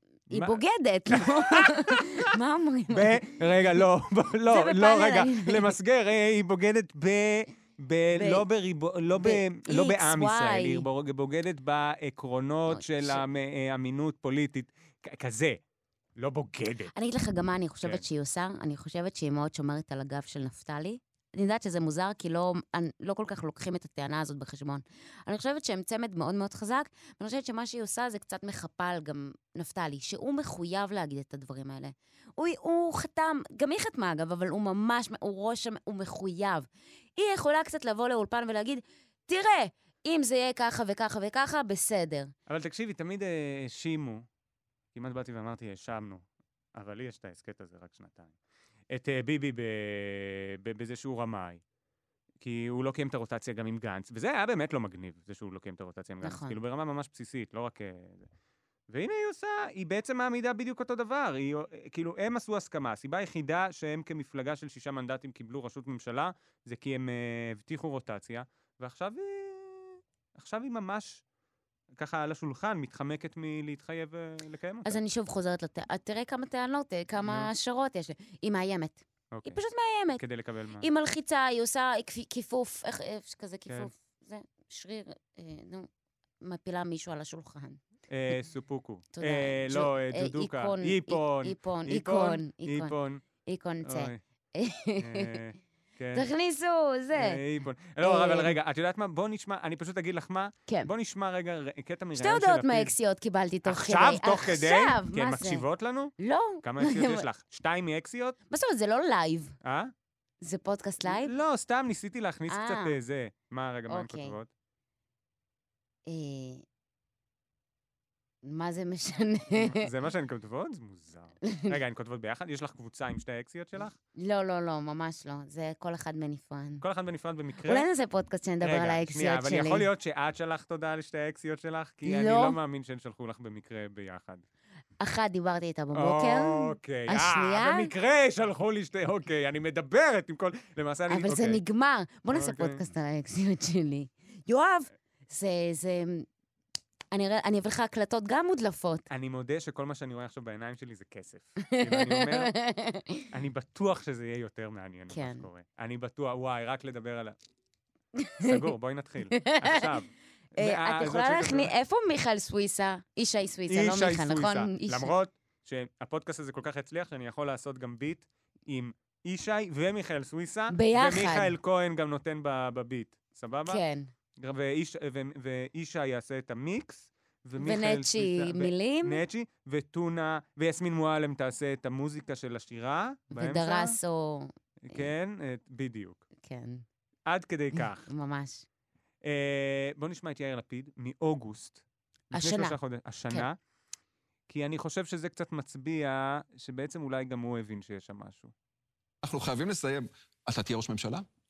היא מה? בוגדת, לא? מה אומרים? ב- רגע, לא, ב- לא, בפאנל לא, רגע, האלה. למסגר, אה, היא בוגדת ב... ב- ב- לא בריבו- לא ב- ב- לא X, בעם ישראל, Y. היא בוג- בוגדת בעקרונות אוי, של ש- המ- אה, אמינות פוליטית, כ- כזה, לא בוגדת. אני אגיד לך גם מה אני כן. חושבת שהיא עושה. אני חושבת שהיא מאוד שומרת על הגב של נפתלי. אני יודעת שזה מוזר, כי לא, אני- לא כל כך לוקחים את הטענה הזאת בחשבון. אני חושבת שהם צמד מאוד מאוד חזק, ואני חושבת שמה שהיא עושה זה קצת מחפה על גם נפתלי, שהוא מחויב להגיד את הדברים האלה. הוא, הוא חתם, גם היא חתמה אגב, אבל הוא ממש, הוא ראש, המ- הוא מחויב. היא יכולה קצת לבוא לאולפן ולהגיד, תראה, אם זה יהיה ככה וככה וככה, בסדר. אבל תקשיבי, תמיד אה, האשימו, כמעט באתי ואמרתי, האשמנו, אבל לי יש את ההסכת הזה רק שנתיים. את אה, ביבי ב- ב- בזה שהוא רמאי, כי הוא לא קיים את הרוטציה גם עם גנץ, וזה היה באמת לא מגניב, זה שהוא לא קיים את הרוטציה עם גנץ, נכון. כאילו ברמה ממש בסיסית, לא רק... אה, זה. והנה היא עושה, היא בעצם מעמידה בדיוק אותו דבר. היא, כאילו, הם עשו הסכמה. הסיבה היחידה שהם כמפלגה של שישה מנדטים קיבלו ראשות ממשלה, זה כי הם אה, הבטיחו רוטציה, ועכשיו היא... עכשיו היא ממש, ככה על השולחן, מתחמקת מלהתחייב אה, לקיים אותה. אז אני שוב חוזרת לת... את תראה כמה טענות, אה, כמה נו. השערות יש לי. היא מאיימת. אוקיי. היא פשוט מאיימת. כדי לקבל מה? היא מלחיצה, היא עושה כפ- כיפוף, איך, איך כזה כן. כיפוף. זה שריר, אה, נו, מפילה מישהו על השולחן. אה, סופוקו. תודה. אה, ג'ו- לא, אה, אה, דודוקה. איקון, איפון. איפון, איקון, איקון, איפון. איקון צא. אוי, אה, כן. תכניסו, אה, זה. איפון. לא, אה, אבל רגע, את יודעת מה? בוא נשמע, אני פשוט אגיד לך מה. כן. בוא נשמע רגע ר- קטע מראיון של שתי הודעות לפיד. מהאקסיות קיבלתי תוך כדי. עכשיו, תוך כדי? עכשיו, כי הן מה זה? מקשיבות לנו? לא. כמה אקסיות יש לך? שתיים מאקסיות? בסוף זה לא לייב, אה? זה פודקאסט לייב. לא, סתם ניסיתי להכניס אה. קצת אה, זה. מה, רגע, מה הן אוקיי. כותבות? אה, מה זה משנה? זה מה שהן כותבות? זה מוזר. רגע, הן כותבות ביחד? יש לך קבוצה עם שתי האקסיות שלך? לא, לא, לא, ממש לא. זה כל אחד בנפרד. כל אחת בנפרד במקרה? אולי נעשה פודקאסט שנדבר על האקסיות אוקיי. רגע, שנייה, אבל שלי. יכול להיות שאת שלחת הודעה לשתי האקסיות שלך? כי אני לא. לא מאמין שהן שלחו לך במקרה ביחד. אחת דיברתי איתה בבוקר, אוקיי. השנייה? אה, במקרה שלחו לי שתי... אוקיי, אני מדברת עם כל... למעשה אני... אבל זה אוקיי. נגמר. בוא נעשה אוקיי. פודקאסט על האקסיות שלי. יואב, זה... זה... אני אראה- אני אביא לך הקלטות גם מודלפות. אני מודה שכל מה שאני רואה עכשיו בעיניים שלי זה כסף. כאילו, אני אומר, אני בטוח שזה יהיה יותר מעניין ממה כן. שקורה. אני בטוח, וואי, רק לדבר על ה... סגור, בואי נתחיל. עכשיו. אה, זה- את הזאת יכולה שכותבת- להכניס... איפה מיכל סוויסה? ישי סוויסה, לא איש מיכל, האיסוי נכון? שם. איש- למרות שהפודקאסט הזה כל כך הצליח, שאני יכול לעשות גם ביט עם ישי ומיכאל סוויסה. ביחד. ומיכאל כהן גם נותן ב- בביט, סבבה? כן. ואיש, ו, ואישה יעשה את המיקס, ומיכאל ונצ'י סוויסה- ו- מילים, נצ'י, וטונה, ויסמין מועלם תעשה את המוזיקה של השירה. באמצע. ודרסו... כן, את- בדיוק. כן. עד כדי כך. ממש. אה, בואו נשמע את יאיר לפיד מאוגוסט. לפני השנה. כן. שלושה חודש- השנה. כי אני חושב שזה קצת מצביע, שבעצם אולי גם הוא הבין שיש שם משהו. אנחנו חייבים לסיים. אתה תהיה ראש ממשלה?